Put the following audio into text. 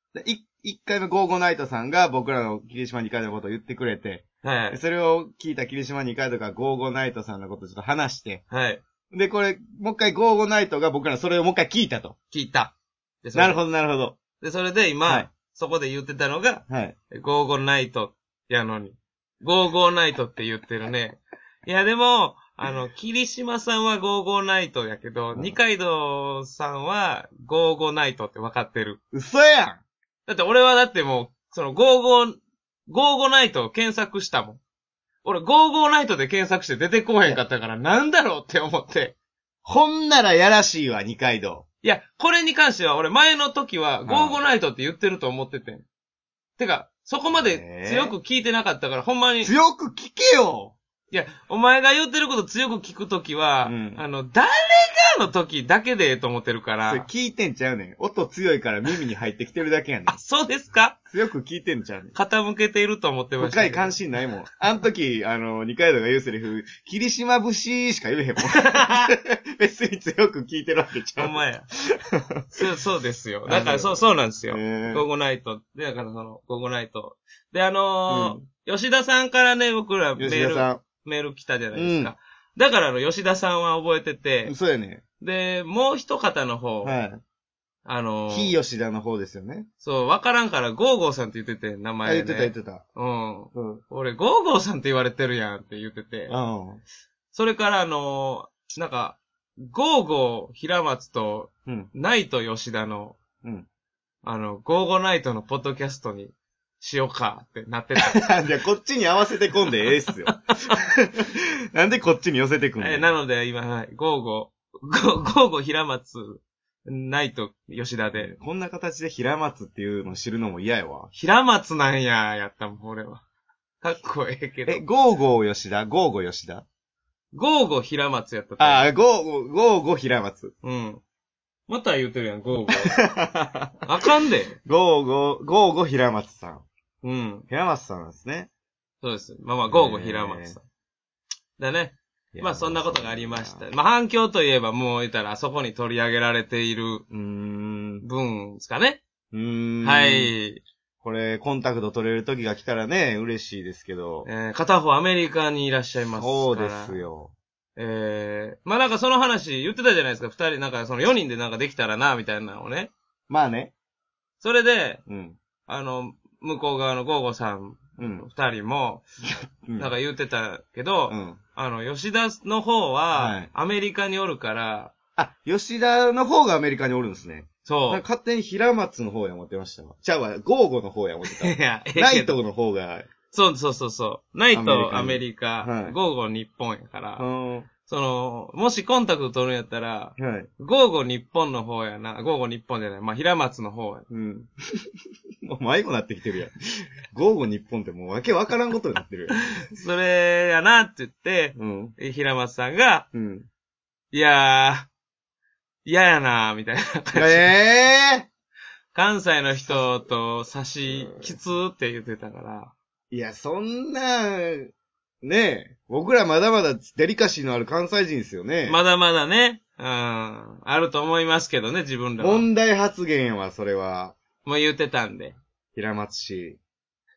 でい一回目、ゴーゴーナイトさんが僕らの霧島二階堂のことを言ってくれて、はい。それを聞いた霧島二階堂がゴーゴーナイトさんのことをちょっと話して、はい。で、これ、もう一回ゴーゴーナイトが僕らのそれをもう一回聞いたと。聞いた。でなるど。ほど、なるほど。で、それで今、はいそこで言ってたのが、はい。ゴーゴナイトやのに。ゴーゴナイトって言ってる ね。いや、でも、あの、霧島さんはゴーゴナイトやけど、うん二階堂さんはゴーゴナイトって分かってる。嘘やんだって俺はだってもう、その、ゴーゴー、ゴーゴナイトを検索したもん。俺、ゴーゴーナイトで検索して出てこへんかったから、なんだろうって思って。ほんならやらしいわ、二階堂。いや、これに関しては俺前の時は、んゴーゴーナイトって言ってると思っててん。てか、そこまで強く聞いてなかったから、ほんまに、い強く聞けよや、お前が言ってること強く聞く時は、うんあの、誰がの時だけでええと思ってるかそれら、聞いてんちゃうねん。音強いから耳に入ってきてるだけやねんあ、。そうですか強く聞いてんちゃうねん。傾けていると思ってました深けいど。関心ないもん。あの時、あの、二階堂が言うセリフ、霧島節しか言えへんもん。 別に強く聞いてるわけちゃほう。んま や。そう、そうですよ。なだるほどから、そう、そうなんですよ。えゴーーゴナイト。で、だからその、ゴーゴナイト。で、あのー吉田さんからね、僕らメ吉田ール、さメール来たじゃないですか。だから、あの、吉田さんは覚えててん。、そうやね。で、もう一方の方、はい。あのー非吉田の方ですよね。そう、わからんから、ゴーゴーさんって言ってて、名あ、前、ね。言ってた言ってた。うん。うん。俺、ゴーゴーさんって言われてるやんって言ってて、うん。それから、あのーなんか、ゴーゴー平松とうん。 ナイト吉田の、うん。あの、ゴーゴーナイトのポッドキャストにしようかってなってた。じゃあこっちに合わせてこんでええっ すよ。なんでこっちに寄せてくんのえーなので、今、はい、ゴーゴー、 ゴーゴーゴー平松、ナイト、吉田で。こんな形で平松っていうの知るのも嫌やわ。平松なんや、やったもん、俺は。かっこええけどえ、。ゴーゴー吉田ゴーゴー吉田ゴーゴー平松やったと思うあー、ゴーゴー、ゴーゴー平 松。うん。また言うてるやん、ゴーゴー。 あかんで。ゴーゴー、ゴーゴー平松さん。うん。平松さんなんですね。そうです。まあまあ、ゴーゴー平松さん。だね。まあ、そんなことがありました。まあ、反響といえば、もう言ったら、あそこに取り上げられているうーん。分ですかね。うーん。はい。これ、コンタクト取れる時が来たらね、嬉しいですけど。えー片方アメリカにいらっしゃいますから。そうです。よ。えー、まあなんかその話言ってたじゃないですか。二人、なんかその四人でなんかできたらな、みたいなのをね。まあね。それで、うん。あの、向こう側のゴーゴさん、うん。二人も、うなんか言ってたけど、うん。あの、吉田の方は、はいアメリカにおるから、あ、吉田の方がアメリカにおるんですね。そなんうか。勝手に平松の方や思ってましたわ。ちゃうわ、ゴーゴーの方や思ってたわ 。いや、ええけどナイ。トの方が、そうそうそうそう。ナイト、アアメメリカ、はいゴーゴ日本やから、うん。その、もしコンタクト取るんやったら、はい。ゴーゴ日本の方やな。ゴーゴ日本じゃない。まあ、平松の方や。うん。もう迷子なってきてるやん。ゴーゴ日本ってもうわけわからんことになってるそれやなって言って、やん。うん。え平松さんが、うん。いやー、嫌やなー、みたいな感じでえ関西の人と差し、きつーって言ってたから。えいや、そんな、ねえ、僕らまだまだデリカシーのある関西人ですよね。まだまだね、うん、あると思いますけどね、自分らは。も問題発言は、それは、う言ってたんで。平松氏。